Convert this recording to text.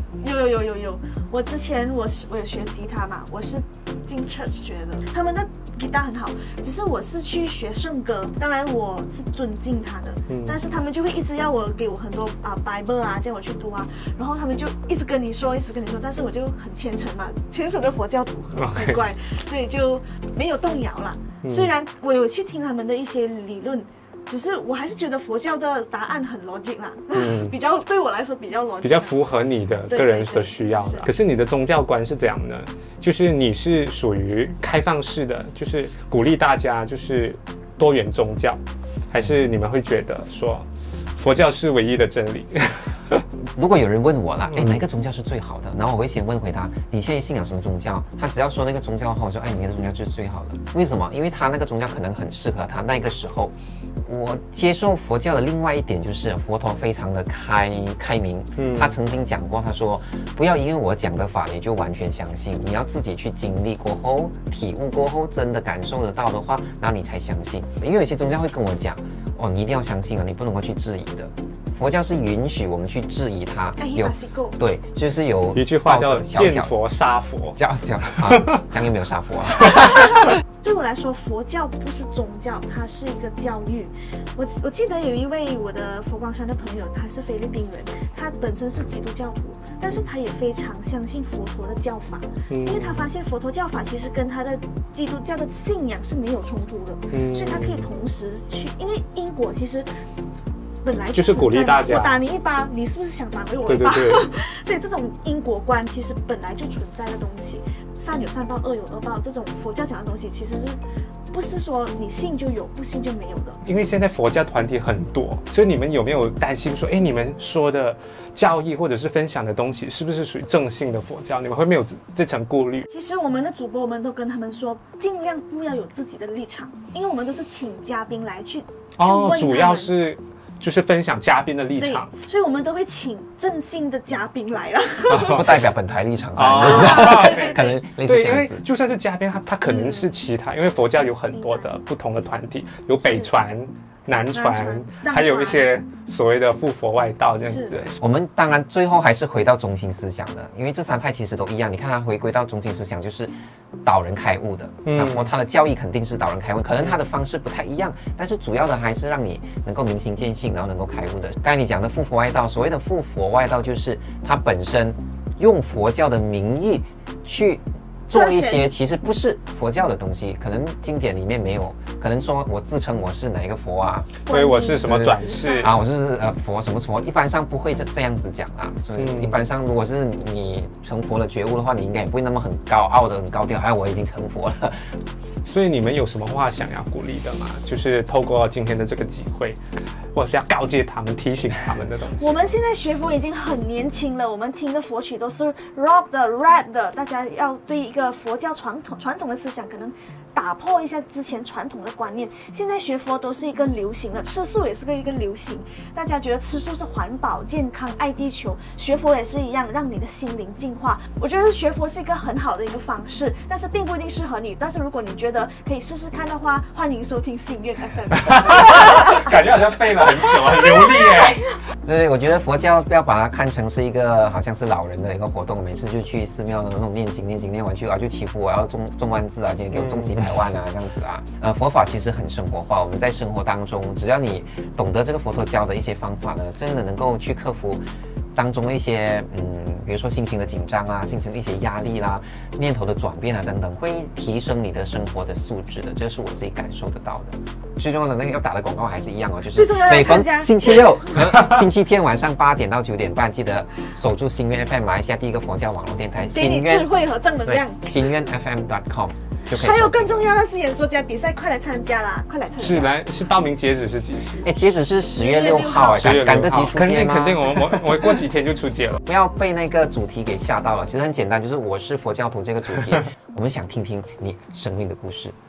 有有有有有，我之前我是我有学吉他嘛，我是进 church 学的，他们的吉他很好，只是我是去学圣歌，当然我是尊敬他的，嗯但是他们就会一直要我给我很多啊 Bible 啊，叫我去读啊，然后他们就一直跟你说，一直跟你说，但是我就很虔诚嘛，虔诚的佛教徒很 乖，所以就没有动摇了。嗯虽然我有去听他们的一些理论。只是我还是觉得佛教的答案很逻辑啦，嗯 比较对我来说比较逻辑啦，比较符合你的个人对对的需要是的。可是你的宗教观是怎样呢？就是你是属于开放式的，就是鼓励大家就是多元宗教，还是你们会觉得说佛教是唯一的真理？如果有人问我了，哎，嗯哪个宗教是最好的？然后我会先问回他，你现在信仰什么宗教？他只要说那个宗教的话，我说，哎，你的宗教就是最好的。为什么？因为他那个宗教可能很适合他那个时候。我接受佛教的另外一点就是佛陀非常的开开明，嗯他曾经讲过，他说不要因为我讲的法你就完全相信，你要自己去经历过后，体悟过后，真的感受得到的话，然后你才相信。因为有些宗教会跟我讲，哦，你一定要相信啊，你不能够去质疑的。佛教是允许我们去质疑它，哎，有。对，就是有一句话叫“着小小见佛杀佛叫叫啊，这样有没有杀佛啊？来说，佛教不是宗教，它是一个教育。我我记得有一位我的佛光山的朋友，他是菲律宾人，他本身是基督教徒，但是他也非常相信佛陀的教法，嗯因为他发现佛陀教法其实跟他的基督教的信仰是没有冲突的，嗯所以他可以同时去，因为因果其实。本来就是鼓励大家我打你一巴，你是不是想打回我一巴？对对对，所以这种因果观其实本来就存在的东西，善有善报，恶有恶报，这种佛教讲的东西其实是不是说你信就有，不信就没有的。因为现在佛教团体很多，所以你们有没有担心说，哎，你们说的教义或者是分享的东西，是不是属于正信的佛教？你们会没有这这层顾虑？其实我们的主播我们都跟他们说，尽量不要有自己的立场，因为我们都是请嘉宾来去去哦，主要是就是分享嘉宾的立场。，所以我们都会请正信的嘉宾来了。不代表本台立场哦上，就是 可能类似对，因为这样子。就算是嘉宾，他他可能是其他，因为佛教有很多的不同的团体，有北传，南南传还有一些所谓的复佛外道这样子。我们当然最后还是回到中心思想的，因为这三派其实都一样。你看它回归到中心思想，就是导人开悟的。嗯那么他的教义肯定是导人开悟，可能他的方式不太一样，但是主要的还是让你能够明心见性，然后能够开悟的。刚才你讲的复佛外道，所谓的复佛外道，就是他本身用佛教的名义去。做一些其实不是佛教的东西，可能经典里面没有，可能说我自称我是哪一个佛啊，所以我是什么转世啊，我是呃佛什么什么，一般上不会这这样子讲啦。所以嗯一般上，如果是你成佛了觉悟的话，你应该也不会那么很高傲的、很高调。哎，我已经成佛了。所以你们有什么话想要鼓励的吗？就是透过今天的这个机会，或是要告诫他们、提醒他们的东西。我们现在学佛已经很年轻了，我们听的佛曲都是 rock 的、rap 的，大家要对一个佛教传统传统的思想可能打破一下之前传统的观念。现在学佛都是一个流行的，吃素也是个一个流行，大家觉得吃素是环保、健康、爱地球，学佛也是一样，让你的心灵净化。我觉得学佛是一个很好的一个方式，但是并不一定适合你。但是如果你觉得可以试试看的话，欢迎收听心愿 FM。感觉好像背了很久，很流利耶。对，我觉得佛教不要把它看成是一个好像是老人的一个活动，每次就去寺庙那种念经念经念完去啊，就祈福我要中中万字啊，今天给我中几百万啊这样子啊。呃，佛法其实很生活化，我们在生活当中，只要你懂得这个佛陀教的一些方法呢，真的能够去克服。当中一些嗯，比如说心情的紧张啊，心情的一些压力啦，念头的转变啊等等，会提升你的生活的素质的，这是我自己感受得到的。最重要的那个要打的广告还是一样哦，就是最重要的每逢星期六和 星期天晚上八点到九点半，记得守住心愿 FM 马来西亚第一个佛教网络电台给你心愿智慧和正能量。心愿 FM.com 就可以。还有更重要的是演说家比赛，快来参加啦！快来参加。是来是报名截止是几时？哎，截止是十月六号哎，10月6赶赶得及肯出街吗？定肯定，我我 我过几天就出街了。不要被那个主题给吓到了。其实很简单，就是我是佛教徒这个主题，我们想听听你生命的故事。